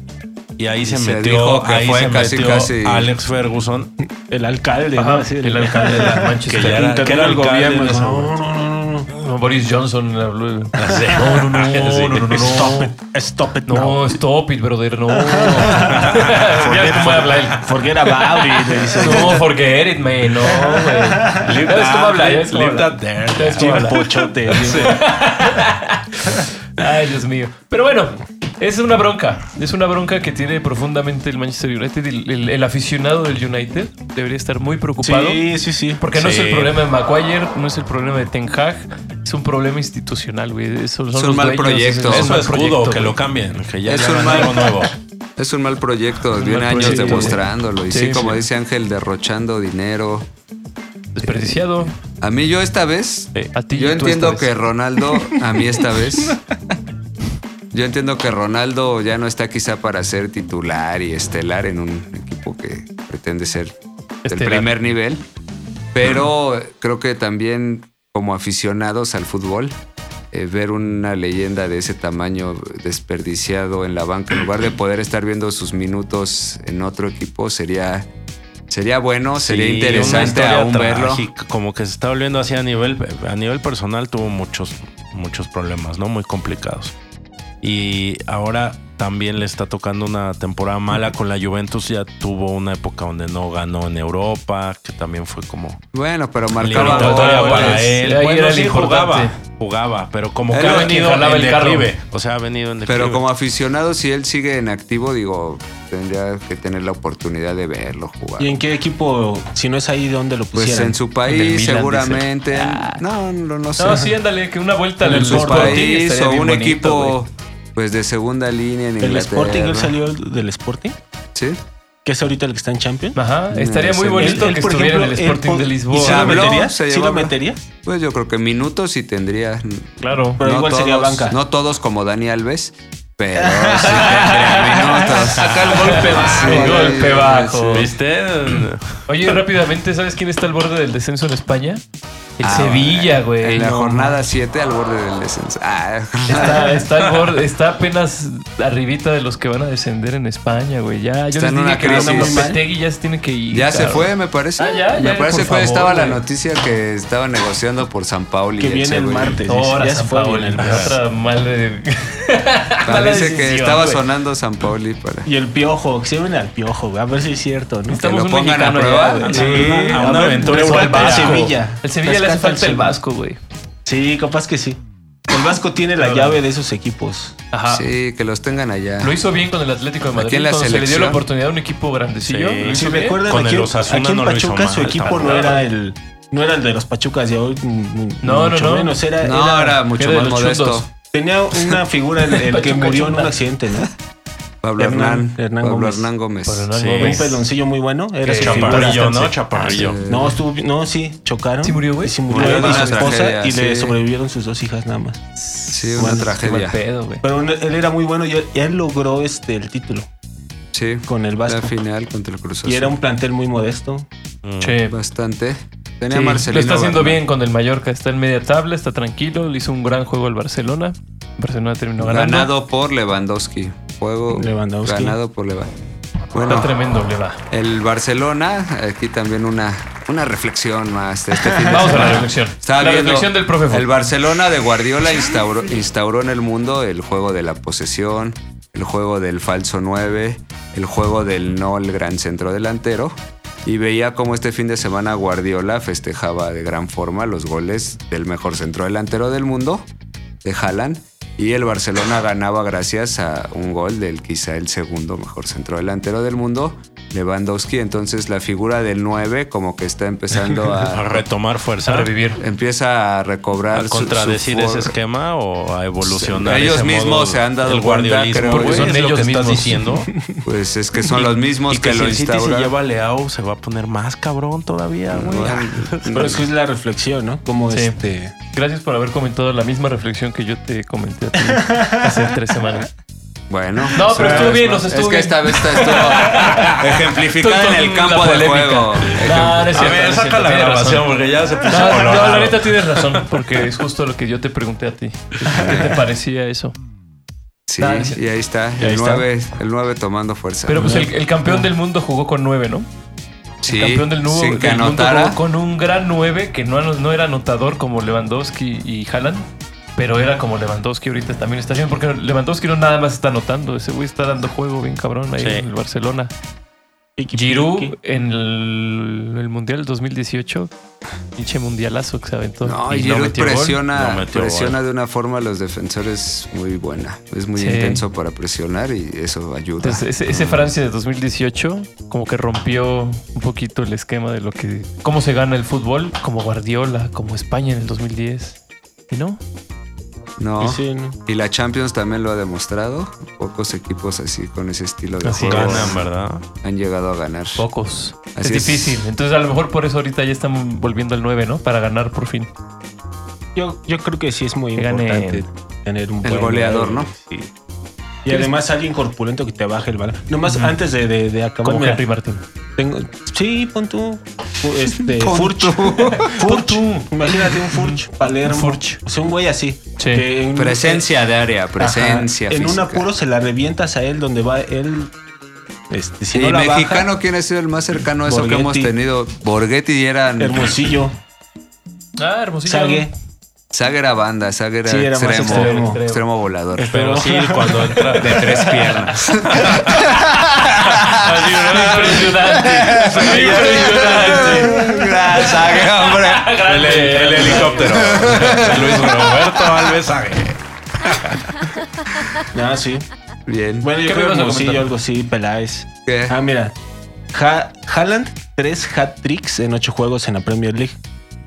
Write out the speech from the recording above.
Y ahí se, se metió, dijo que ahí fue se casi, metió casi- Alex Ferguson, El alcalde, Ajá, Ah, ¿no? Sí, el alcalde de la que Manchester ya era, que era el alcalde gobierno. en ese No, momento. no, no, no, no. No, Boris Johnson le habló. No, Sí. no, no, no, no, no, Stop no. it. Stop it. No, stop it, brother, no. Ya cómo habla él. Forget about it. le dice. No, forget it, man, no, güey. Ya ves cómo habla, ya ves cómo Leave habla. that there. Ya ves cómo Jim habla. Pochote. Ay, Dios mío. Pero bueno, es una bronca. Es una bronca que tiene profundamente el Manchester United. El, el- el aficionado del United debería estar muy preocupado. Sí, sí, sí. Porque no es Sí. el problema de Maguire, no es el problema de Ten Hag, es un problema institucional, güey. Esos son Es un los mal dueños, ese proyecto. Es Es su mal escudo, proyecto, que güey. lo cambien, que ya Es es un mal- algo nuevo. Es un mal proyecto, un viene mal años proyecto. demostrándolo. Y sí, Sí, como sí. dice Ángel, derrochando dinero. Desperdiciado. A mí yo esta vez, Eh, a ti y yo tú entiendo esta que vez. Ronaldo, a mí esta vez, yo entiendo que Ronaldo ya no está quizá para ser titular y estelar en un equipo que pretende ser del Estelar. primer nivel, pero creo que también como aficionados al fútbol, eh, ver una leyenda de ese tamaño desperdiciado en la banca, en lugar de poder estar viendo sus minutos en otro equipo, sería... Sería bueno, sería Sí, una interesante historia aún verlo. trágica, Como que se está volviendo así a nivel, a nivel personal, tuvo muchos, muchos problemas, ¿no? Muy complicados. Y ahora también le está tocando una temporada mala con la Juventus. Ya tuvo una época donde no ganó en Europa, que también fue como Bueno, pero marcaba limitatoria goles. para él. Ahí Bueno, era el sí, importante. jugaba, jugaba, pero como Él que ha era venido quien jalaba en el carro. declive. O sea, ha venido en declive. Pero como aficionado, si él sigue en activo, digo, tendría que tener la oportunidad de verlo jugar. ¿Y en qué equipo, si no es ahí, dónde lo Pues pusieran? en su Del Milan, país, dice. Ah. seguramente. No, no, no sé. No, sí, ándale, que una vuelta en del su Sporting país estaría o un bien bonito, equipo güey. pues de segunda línea en ¿El Inglaterra. Sporting? ¿Él salió del Sporting? Sí. que es ahorita el que está en Champions. Ajá. Estaría muy Él- bonito él, que por estuviera en ejemplo, el él Sporting pod- de ¿Y si lo Lisboa. Habló, metería? se ¿Sí lo llevaba. metería? Pues yo creo que minutos sí tendría. Claro. Pero igual sería banca. No todos como Dani Alves, pero sí tendría minutos. Acá el golpe bajo. Sí, El golpe sí, bajo. ¿Viste? Oye, rápidamente, ¿sabes quién está al borde del descenso en España? El Ah, Sevilla, güey. En la No, jornada 7 al borde del descenso. Ah, Está, está, al borde- está apenas arribita de los que van a descender en España, güey. Ya, yo Está les en una dije que crisis. Lopetegui ya se tiene que ir. ya se cabrón. fue, me parece. Ah, ya, ya, me parece por que hoy estaba favor, la güey. noticia que estaba negociando por San Paulo. Que viene el martes. Ahora Ya se San fue, Paoli, bien, Otra mal de... mala Parece Ah, que decisión, estaba güey. sonando San Pauli para. Y el piojo, que se ven al piojo, güey. A ver si es cierto, ¿no? Necesitamos lo un pongan a mexicano prueba, ya, güey. Sí, A a ver, una aventura resuelve europea. Sevilla. El Sevilla le hace Rescata al falta el Sevilla. Vasco, güey. Sí, capaz que sí. El Vasco tiene la Claro. llave de esos equipos. Ajá. Sí, que los tengan allá. Lo hizo bien con el Atlético de Aquí en Madrid. la Cuando se le dio selección. la oportunidad a un equipo grandecillo. Sí. lo hizo Sí, Si bien. recuerdan, Con el aquí, en- Osasuna aquí en no lo hizo Pachuca su mal, equipo tampoco. no era el no era el de los Pachucas de hoy. ni- ni- No, mucho no, no. menos, era, No, era- era mucho era de más los modesto. chundos. tenía una figura el, el que Pachuca murió en chunda. un accidente, ¿no? Pablo Hernán- Hernán, Hernán Pablo Gómez. Hernán Gómez. Pero no, Sí. no, Pues, güey. Un peloncillo muy bueno, era eh, Que su figura. Eh, Chaparrillo, ¿no? Sí. Chaparrillo. No, estuvo, no, sí, chocaron. ¿Sí murió, güey? Y Sí murió Murió él y de su una esposa tragedia, y le sí. sobrevivieron sus dos hijas nada más. Sí, una Bueno, qué Qué mal tragedia. pedo, güey. Pero él era muy bueno y él, y él logró este el título Sí, con el la Vasco. final contra el Cruz Azul. Y era un plantel muy modesto. Che. Bastante. Tenía Sí, Marcelino. Lo está haciendo Bernal. bien con el Mallorca. Está en media tabla, está tranquilo. Le hizo un gran juego al Barcelona. Barcelona terminó ganando. Ganado por Lewandowski. Juego Lewandowski. ganado por Lewandowski. Está Bueno, tremendo, le va. el Barcelona, aquí también una, una reflexión más de este fin de Vamos a la semana. reflexión. Estaba la viendo, reflexión del profe. Fu. El Barcelona de Guardiola instauró, instauró en el mundo el juego de la posesión, el juego del falso 9, el juego del no el gran centro delantero. Y veía cómo este fin de semana Guardiola festejaba de gran forma los goles del mejor centro delantero del mundo, de Haaland. Y el Barcelona ganaba gracias a un gol del quizá el segundo mejor centro delantero del mundo, Lewandowski. Entonces la figura del 9 como que está empezando A retomar fuerza. a revivir. empieza a recobrar a su- contradecir su ese for- esquema o a evolucionar. Ellos ese mismos modo se han dado del cuenta, guardiolismo, creo, güey, porque son es lo ellos que estás mismos. diciendo. Pues es que son los mismos y que, que, si lo el City se instauraron. lleva a Leao, se va a poner más cabrón todavía, güey. Ah, Pero es que es la reflexión, ¿no? Como Sí. este. Gracias por haber comentado la misma reflexión que yo te comenté a ti hace tres semanas. Bueno. No, pues, pero una estuvo vez bien, más. nos estuvo Es que bien. esta vez estuvo ejemplificada en el campo de juego. No, no es Ah, A cierto, no ver, es saca cierto, la tienes grabación razón. porque ya se puso No, no, la colorado. neta tienes razón, porque es justo lo que yo te pregunté a ti. ¿Qué te parecía eso? Sí, y ahí está. ahí el, está. 9, el 9 tomando fuerza. Pero pues el, el campeón del mundo jugó con nueve, ¿no? sí, el campeón del, nuevo, sin que del mundo anotara. jugó con un gran nueve que no, no era anotador como Lewandowski y Haaland, pero era como Lewandowski ahorita también está haciendo, porque Lewandowski no nada más está anotando, ese güey está dando juego bien cabrón ahí Sí. en el Barcelona. Giroud en el, el Mundial 2018, pinche mundialazo que se aventó. No, Y y Giroud metió gol. presiona, No metió presiona de una forma a los defensores muy buena. Es muy Sí. intenso para presionar y eso ayuda. Entonces, ese, ese Francia de 2018 como que rompió un poquito el esquema de lo que... Cómo se gana el fútbol, como Guardiola, como España en el 2010. ¿Y no? no. Sí, ¿no? Y la Champions también lo ha demostrado. Pocos equipos así con ese estilo de Así juego es. Ganan, ¿verdad? han llegado a ganar. Pocos. Así es es. difícil. Entonces, a lo mejor por eso ahorita ya están volviendo al 9, ¿no? Para ganar por fin. Yo, yo creo que sí es muy Que gane importante tener un el buen goleador, ¿no? Sí. Y además alguien corpulento que te baje el balón. Nomás antes de, de, de acabar. Como mira, Henry Martín. tengo, sí, pon tú. fu- Este, Pon Furch. tú. Furch. Imagínate un Furch, Palermo. Un Furch. O sea, un güey así. Sí. que en- Presencia de área, Ajá. presencia. En un física. apuro se la revientas a él donde va él. Este, si Y no la baja, mexicano, ¿quién ha sido el más cercano a eso que hemos Borghetti. tenido? Borghetti era. Hermosillo, Ah, hermosillo. Sague. Saga era banda, Saga era, Sí, era más extremo, extremo. extremo. volador. Pero sí, cuando entra de tres piernas. Así, ¿no? Ah, impresionante. impresionante. Gran Saga, hombre. El, el helicóptero. Luis Roberto Alves Águila. Ah, sí. Bien. Bueno, ¿Qué yo me creo ibas a Hermosillo, comentar? algo así, Peláez. ¿Qué? Ah, mira. Ha Haaland, tres hat-tricks en ocho juegos en la Premier League.